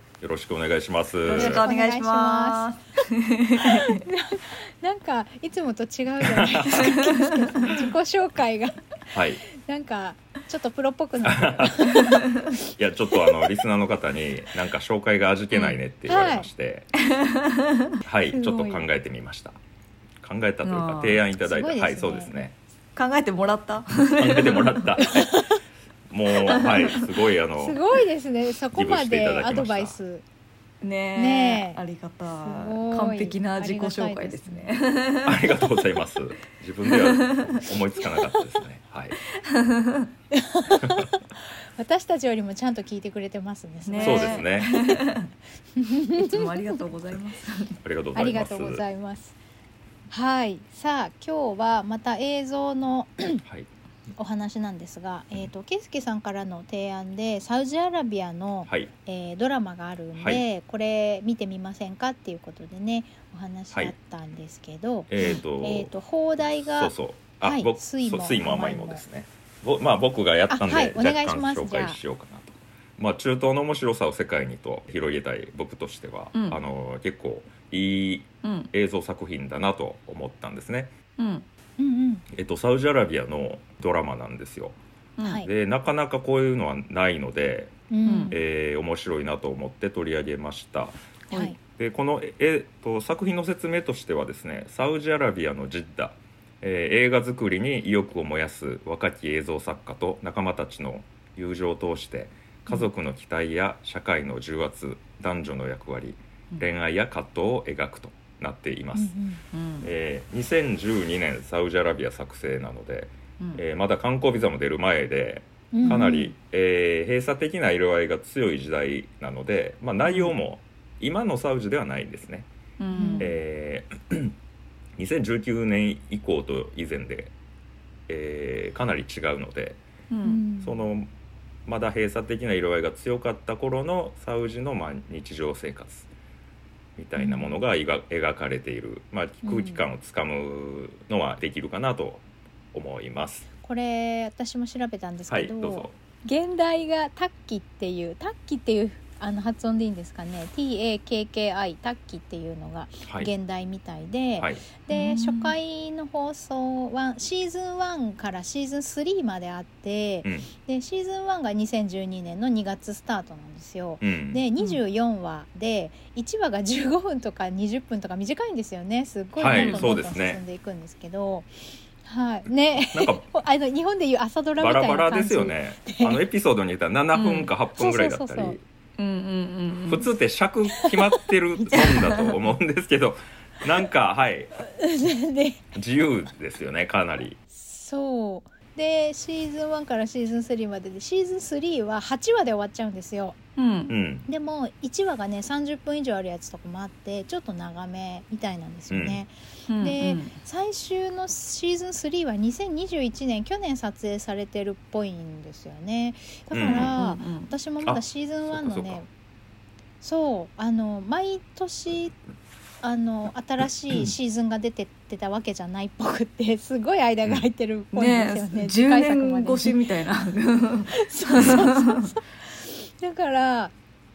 よろしくお願いしますよろしくお願いしますなんかいつもと違うじゃないですかケイスケさん自己紹介 がはいいなんかちょっとプロっぽくなってるやちょっとあのリスナーの方になんか紹介が味気ないねって言われまして、はい、すごいちょっと考えてみました考えたというあかー提案いただいたすごいですねはいそうですね考えてもらった考えてもらったはいもうはいすごいあの すごいですねそこまギブしていでただきましたアドバイスねえねえありがたいすごい完璧な自己紹介ですありねありがとうございます自分では思いつかなかったですねはい私たちよりもちゃんと聞いてくれてますねねそうですねいつもありがとうございますありがとうごあざりいがまとすうございますはいさあ今日はまた映像のはいお話なんですが、えー、とケイスケさんからの提案でサウジアラビアの、はいえードラマがあるんで、はこれ見てみませんかっていうことでねお話あったんですけど、えっ、とえー、と放題そがうそうあ、はい僕酸いそうも酸いも甘い甘いももですねぼまあ僕がやったんで、あはいお願い若し干ます紹介しようかなとまあ中東の面白さを世界にと広げたい僕としては、うんあの結構いいうん映像作品だなと思ったんですねうんうんうんえっとサウジアラビアのドラマなんですようんはいでなかなかこういうのはないので、うんえー面白いなと思って取り上げましたははいい、でこの、ええっと作品の説明としてはですねサウジアラビアのジッダ、えー映画作りに意欲を燃やす若き映像作家と仲間たちの友情を通して家族の期待や社会の重圧男女の役割うん恋愛や葛藤を描くとなっていまうんす、うんうんえー2012年サウジアラビア作成なので、うんえーまだ観光ビザも出る前でうんかなり、えー閉鎖的な色合いが強い時代なので、まあ、内容も今のサウジではないんですね。うんえー2019年以降と以前で、えーかなり違うのでううんんそのまだ閉鎖的な色合いが強かった頃のサウジのまあ日常生活みたいなものが描描かれている、まあ、空気感をつかむのはできるかなと思います。これ私も調べたんですはけいどど,、うぞ現代がタッキっていうタッキっていうあの発音でいいんですかね TAKKI タッキっていうのがはい、現代みたいで、はいでうん初回の放送はシーズン1からシーズン3まであって、うんでシーズン1が2012年の2月スタートなんですよ。うんで24話で1話が15分とか20分とか短いんですよねすっごいはいどんどんどんどんそうですね進んでいくんですけど、はいね なんかあの日本でいう朝ドラみバたいなラ感じバラですよねあのエピソードによっては7分か8分ぐらいだっうたり。んそうそうそうそううんうんうん普通って尺決まってるもんだと思うんですけ どなんかはい で自由ですよねかなりそうでシーズン1からシーズン3まででシーズン3は8話で終わっちゃうんですよううんんでも1話がね30分以上あるやつとかもあってちょっと長めみたいなんですよね、うんで最終のシーズン3は2021年去年撮影されてるっぽいんですよねだから、うんうん私もまだあシーズン1のそうかそうねかそうあの毎年あの新しいシーズンが出てってたわけじゃないっぽくてすごい間が空いてるっぽいんですよねね次10回作ま年で越しみたいなそうそうそうそうだから